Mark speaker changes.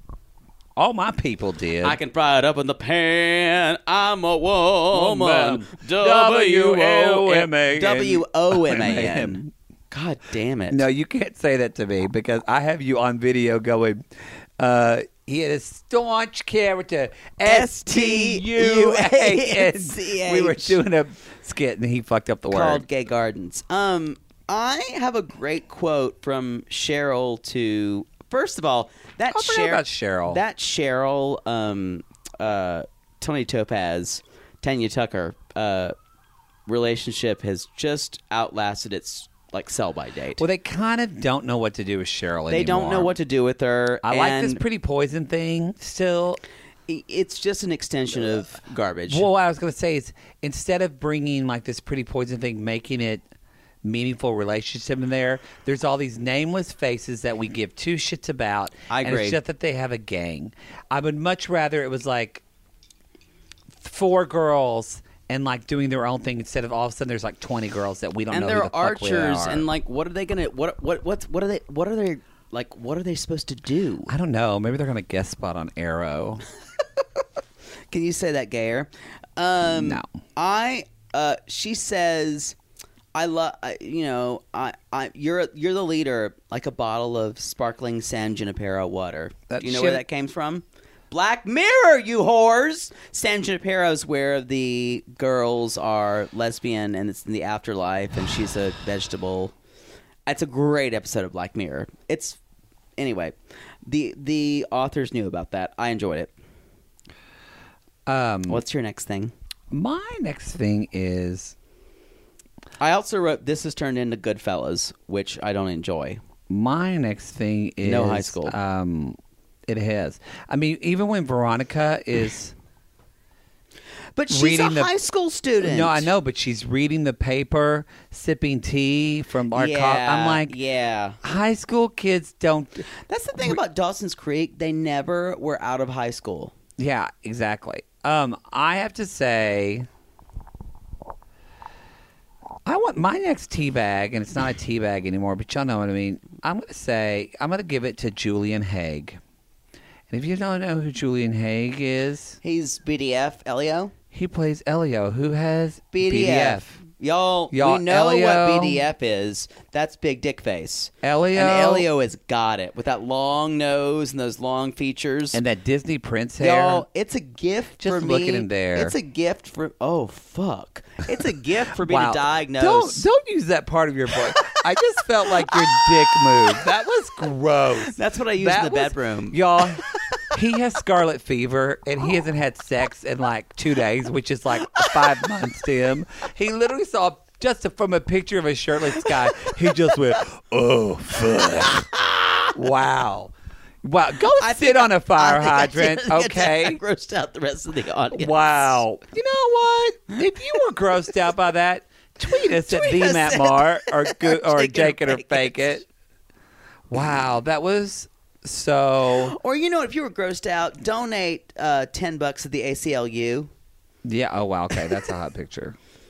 Speaker 1: all my people did.
Speaker 2: I can fry it up in the pan. I'm a woman.
Speaker 1: Woman. W-O-M-A-N.
Speaker 2: W O M A N. God damn it.
Speaker 1: no, you can't say that to me because I have you on video going. Uh, he had a staunch character. S T U A N C H. We were doing a skit and he fucked up the
Speaker 2: called
Speaker 1: word.
Speaker 2: Gay Gardens. Um, I have a great quote from Cheryl to first of all that
Speaker 1: I forgot
Speaker 2: Cheryl,
Speaker 1: about Cheryl.
Speaker 2: that Cheryl um, uh, Tony Topaz Tanya Tucker uh, relationship has just outlasted its like sell by date.
Speaker 1: Well, they kind of don't know what to do with Cheryl
Speaker 2: they don't know what to do with her.
Speaker 1: I like this
Speaker 2: and
Speaker 1: pretty poison thing still.
Speaker 2: i- It's just an extension of garbage.
Speaker 1: Well, what I was going to say is instead of bringing like this pretty poison thing, making it meaningful relationship in there, there's all these nameless faces that we give two shits about.
Speaker 2: I
Speaker 1: And
Speaker 2: agree.
Speaker 1: it's just that they have a gang. I would much rather it was like four girls and like doing their own thing instead of all of a sudden there's like 20 girls that we don't
Speaker 2: and
Speaker 1: know
Speaker 2: there
Speaker 1: who
Speaker 2: are
Speaker 1: the fuck we
Speaker 2: archers,
Speaker 1: are.
Speaker 2: and like, what are they gonna? What what what's what are they? What are they like? What are they supposed to do?
Speaker 1: I don't know. Maybe they're going to guest spot on Arrow.
Speaker 2: Can you say that gayer? Um,
Speaker 1: No.
Speaker 2: I. Uh, she says, "I love you know. I, I you're you're the leader, like a bottle of sparkling San Junipero water.
Speaker 1: That
Speaker 2: Do you know where
Speaker 1: shit-
Speaker 2: that came from? Black Mirror, you whores. San Junipero's where the girls are lesbian, and it's in the afterlife, and she's a vegetable. It's a great episode of Black Mirror. It's anyway, the the authors knew about that. I enjoyed it.
Speaker 1: Um,
Speaker 2: What's your next thing?
Speaker 1: my next thing is
Speaker 2: I also wrote this has turned into Goodfellas, which I don't enjoy.
Speaker 1: my next thing is
Speaker 2: No high school.
Speaker 1: Um, it has. I mean, even when Veronica is
Speaker 2: But she's
Speaker 1: Reading
Speaker 2: a
Speaker 1: the-
Speaker 2: high school student.
Speaker 1: no, I know, but she's reading the paper, sipping tea from our. co-
Speaker 2: Yeah,
Speaker 1: I'm like,
Speaker 2: yeah.
Speaker 1: high school kids don't.
Speaker 2: That's the thing about Dawson's Creek; they never were out of high school.
Speaker 1: Yeah, exactly. Um, I have to say, I want my next tea bag, and it's not a tea bag anymore, but y'all know what I mean. I'm gonna say I'm gonna give it to Julian Haig. And if you don't know who Julian Haig is,
Speaker 2: He's BDF, Elio.
Speaker 1: He plays Elio, who has
Speaker 2: BDF. Y'all,
Speaker 1: Y'all,
Speaker 2: we know
Speaker 1: Elio.
Speaker 2: what BDF is. That's Big Dick Face.
Speaker 1: Elio.
Speaker 2: And Elio has got it with that long nose and those long features.
Speaker 1: And that Disney prince hair.
Speaker 2: Y'all, it's a gift for
Speaker 1: Just
Speaker 2: me.
Speaker 1: look at him there.
Speaker 2: It's a gift for oh fuck. It's a gift for me
Speaker 1: Wow.
Speaker 2: to diagnose.
Speaker 1: Don't don't use that part of your voice. I just felt like your dick moved. That was gross.
Speaker 2: That's what I use in
Speaker 1: That
Speaker 2: the
Speaker 1: was-
Speaker 2: bedroom.
Speaker 1: Y'all, he has scarlet fever and he hasn't had sex in like two days, which is like five months to him. He literally saw just from a picture of a shirtless guy, he just went, oh, fuck. wow. Wow. Go sit on a fire
Speaker 2: I think
Speaker 1: hydrant,
Speaker 2: I did- I
Speaker 1: okay?
Speaker 2: grossed out the rest of the audience.
Speaker 1: Wow. You know what? If you were grossed out by that, tweet us at
Speaker 2: Tweet
Speaker 1: the
Speaker 2: us
Speaker 1: Matt
Speaker 2: at-
Speaker 1: Mar or go, or
Speaker 2: Jake
Speaker 1: Jake it
Speaker 2: and
Speaker 1: or
Speaker 2: Fake
Speaker 1: fake
Speaker 2: It.
Speaker 1: it. Wow, that was so.
Speaker 2: Or you know, if you were grossed out, donate uh, ten bucks to the ACLU.
Speaker 1: Yeah. Oh wow. Okay, that's a hot picture.